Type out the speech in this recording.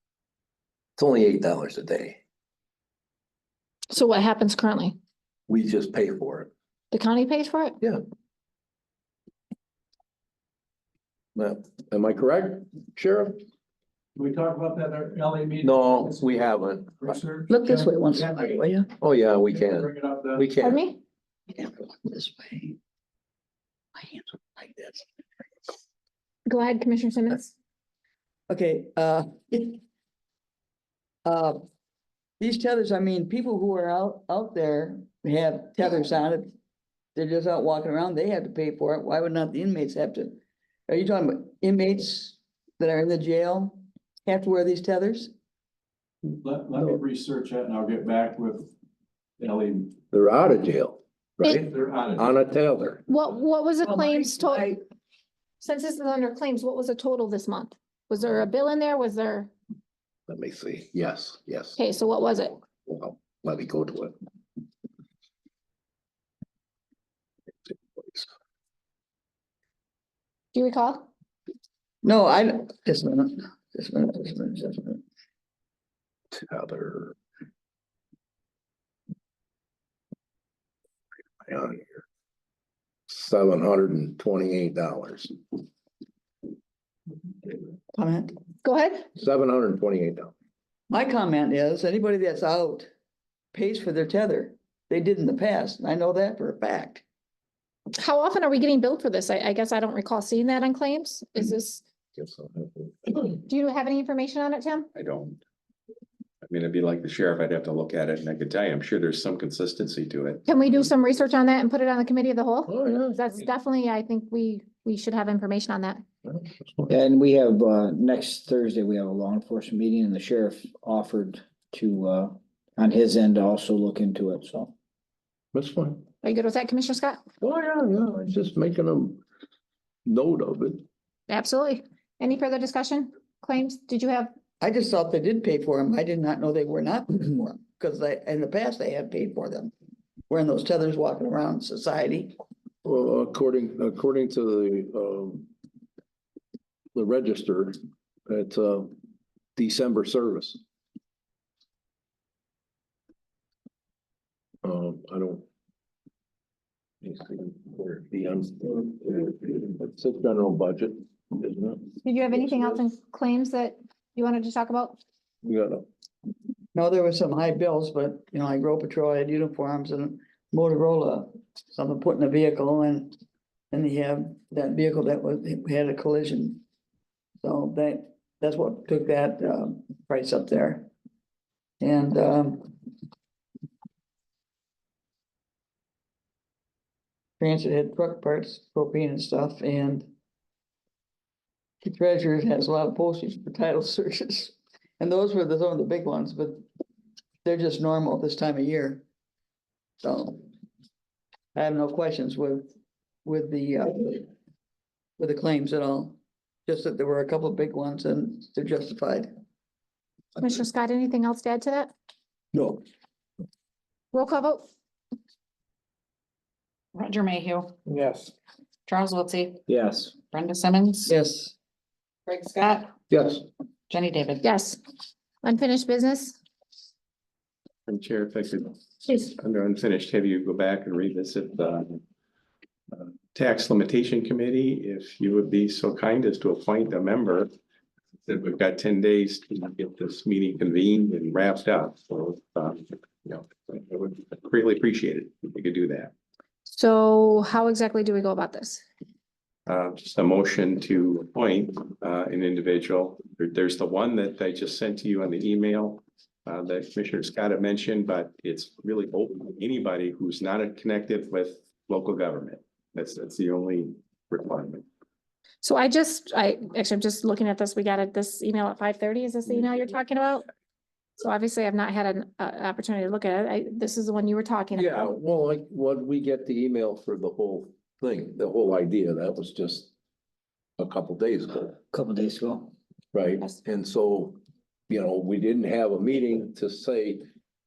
It's only eight dollars a day. So what happens currently? We just pay for it. The county pays for it? Now, Am I correct, Sheriff? Did we talk about that at our LA meeting? No, we haven't. Research? Look this way once, in Yeah. a while, will you? Oh, yeah, we can. Bring it up then. We Pardon can. me? Yeah, look this way. My hands are like this. Go ahead, Commissioner Simmons. Okay, uh. Uh, these tethers, I mean, people who are out, out there have tethers on it. They're just out walking around, they have to pay for it. Why would not the inmates have to? Are you talking about inmates that are in the jail have to wear these tethers? Let, let me research that and I'll get back with LA. They're out of jail, right? They're on On a tether. What, what was the Well, claims Oh, my- total? Since this is under claims, what was the total this month? Was there a bill in there? Was there, Let me see. Yes, yes. okay, so what was it? Well, let me go to it. Do you recall? No, I, just a minute, just a minute, just a minute, just a minute. Tether. Right on here. Seven hundred and twenty-eight dollars. Comment? Go ahead. Seven hundred and twenty-eight dollars. My comment is, anybody that's out pays for their tether. They did in the past, and I know that for a fact. How often are we getting billed for this? I, I guess I don't recall seeing that on claims. Is this, Guess I'll have to- do you have any information on it, Tim? I don't. I mean, it'd be like the sheriff, I'd have to look at it and I could tell you, I'm sure there's some consistency to it. Can we do some research on that and put it on the committee of the whole? Oh, yeah. That's definitely, I think we, we should have information on that. And we have, uh, next Thursday, we have a law enforcement meeting and the sheriff offered to, uh, on his end to also look into it, so. That's fine. Are you good with that, Commissioner Scott? Oh, yeah, yeah, I'm just making a note of it. Absolutely. Any further discussion? Claims, did you have, I just thought they did pay for them. I did not know they were not paying for them, because they, in the past, they have paid for them. Wearing those tethers walking around society. Well, uh, according, according to the, um, the register, it's uh December service. Um, I don't. It's a general budget, isn't it? did you have anything else in claims that you wanted to talk about? We got a No, there were some high bills, but, you know, like road patrol had uniforms and Motorola, someone put in a vehicle and, and you have that vehicle that was, had a collision. So that, that's what took that, um, price up there. And, um, transit had truck parts, propane and stuff, and the treasurer has a lot of postage for title searches. And those were the, some of the big ones, but they're just normal this time of year. So I have no questions with, with the, uh, with the claims at all. Just that there were a couple of big ones and they're justified. Commissioner Scott, anything else to add to that? No, Roll call vote? Roger Mayhew, Yes. Charles Wiltie, Yes. Brenda Simmons, Yes. Greg Scott, yes, Jenny David. Yes. Unfinished business? And Chair, if I could, Please. under unfinished, have you go back and revisit the uh, Tax Limitation Committee, if you would be so kind as to appoint a member. That we've got ten days to get this meeting convened and wrapped up, so, um, you know, I would greatly appreciate it if you could do that. So how exactly do we go about this? Uh, just a motion to appoint, uh, an individual. There- there's the one that I just sent to you on the email. Uh, that Commissioner Scott had mentioned, but it's really open to anybody who's not connected with local government. That's, that's the only requirement. So I just, I, actually, I'm just looking at this. We got it, this email at five thirty. Is this the email you're talking about? So obviously I've not had an, uh, opportunity to look at it. I, this is the one you were talking yeah, about. well, like, what, we get the email for the whole thing, the whole idea, that was just a couple days ago. Couple days ago. Right, Yes. and so, you know, we didn't have a meeting to say.